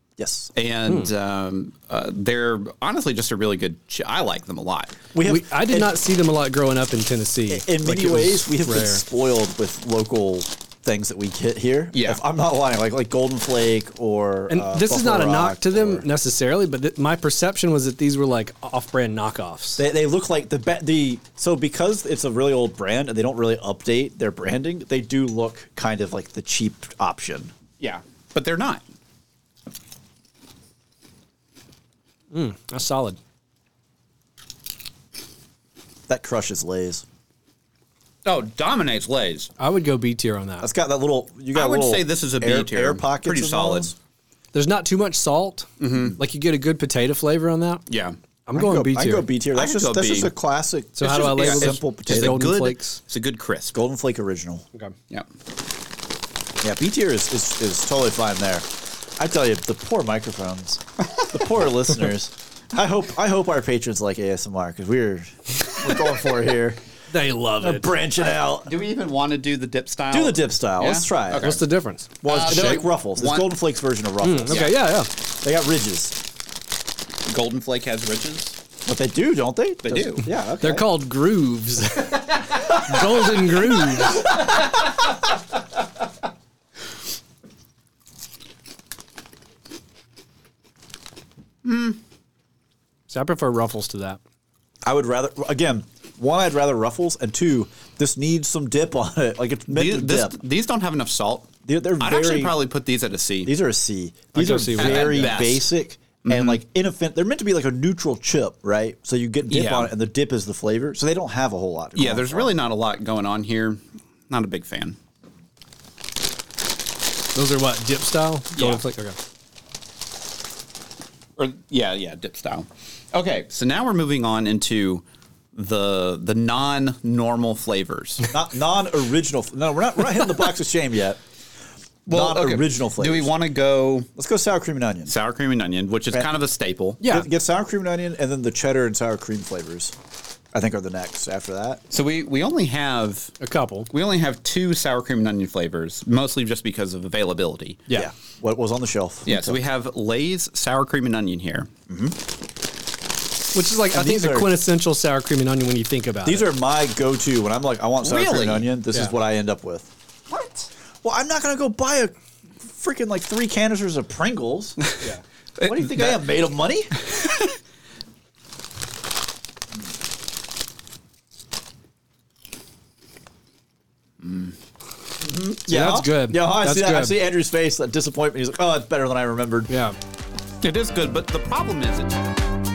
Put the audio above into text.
Yes, and Hmm. um, uh, they're honestly just a really good. Ch- I like them a lot. we have. We, I did in- not see them a lot growing up in Tennessee. In Like, many it was ways, we have rare. been spoiled with local things that we get here. Yeah. if I'm not lying, like like Golden Flake or And uh, this is Buffalo not a knock Rock to them or- necessarily, but th- my perception was that these were like off-brand knockoffs. They, they look like the be- the so because it's a really old brand and they don't really update their branding. They do look kind of like the cheap option. Yeah, but they're not. That's solid. That crushes Lay's. Oh, dominates Lay's. I would go B tier on that. That's got that little. You got. I would little say this is a B air, tier. Air pockets. Pretty in solid. those. There's not too much salt. Like you get a good potato flavor on that. Yeah. I'm I going Mm-hmm. go- B I tier. go B tier. I That's could go just that's B. just a classic. So it's how do just I label a this? Simple it's potato. a Golden good, Flakes. It's a good crisp. Golden Flake original. Okay. Yeah. Yeah, B tier is, is is totally fine there. I tell you, the poor microphones, the poor listeners. I hope I hope our patrons like ASMR because we're we're going for it here. They love Uh, it. Branching out. Do we even want to do the dip style? Do the dip style. Let's try it. What's the difference? Well, Uh, it's they're shape- like ruffles. It's one- Mm. Golden Flakes version of ruffles. Okay, yeah, yeah. They got ridges, Golden Flake has riches. but they do, don't they? They Does- do. Yeah. Okay. They're called grooves. Golden grooves. Hmm. So I prefer ruffles to that. I would rather again. One, I'd rather ruffles, and two, this needs some dip on it. Like it's meant These, to this, dip. these don't have enough salt. They're- they're I'd very- actually probably put these at a C. These are a C. These go are C with that. very At best. basic Mm-hmm. and like inoffensive. They're meant to be like a neutral chip, right? So you get dip Yeah. on it, and the dip is the flavor. So they don't have a whole lot. yeah, going there's for really it. not a lot going on here. Not a big fan. Those are what dip style. Yeah. Golden flake. Okay. Or yeah, yeah, dip style. Okay, so now we're moving on into the the non-normal flavors. not non-original. f- No, we're not, we're not hitting the box of shame yet. non-original okay, Do we flavors. want to go Let's go sour cream and onion. sour cream and onion, which is Right. kind of a staple? Yeah. Get, get sour cream and onion, and then the cheddar and sour cream flavors. I think are the next after that. So we we only have A couple. we only have two sour cream and onion flavors, mostly just because of availability. Yeah. What was on the shelf? Yeah, so we have Lay's sour cream and onion here. Which is like I think these the are- quintessential sour cream and onion when you think about These it. are my go-to when I'm like, I want sour cream Really? and onion. This Yeah. is what I end up with. What? Well, I'm not gonna go buy a freaking like three canisters of Pringles. Yeah. what do you think I am made of money? Mm. Mm-hmm. Yeah, that's good. Yeah, I That's see that. I good. see Andrew's face, that disappointment. He's like, "Oh, it's better than I remembered." Yeah. It is good, but the problem is it.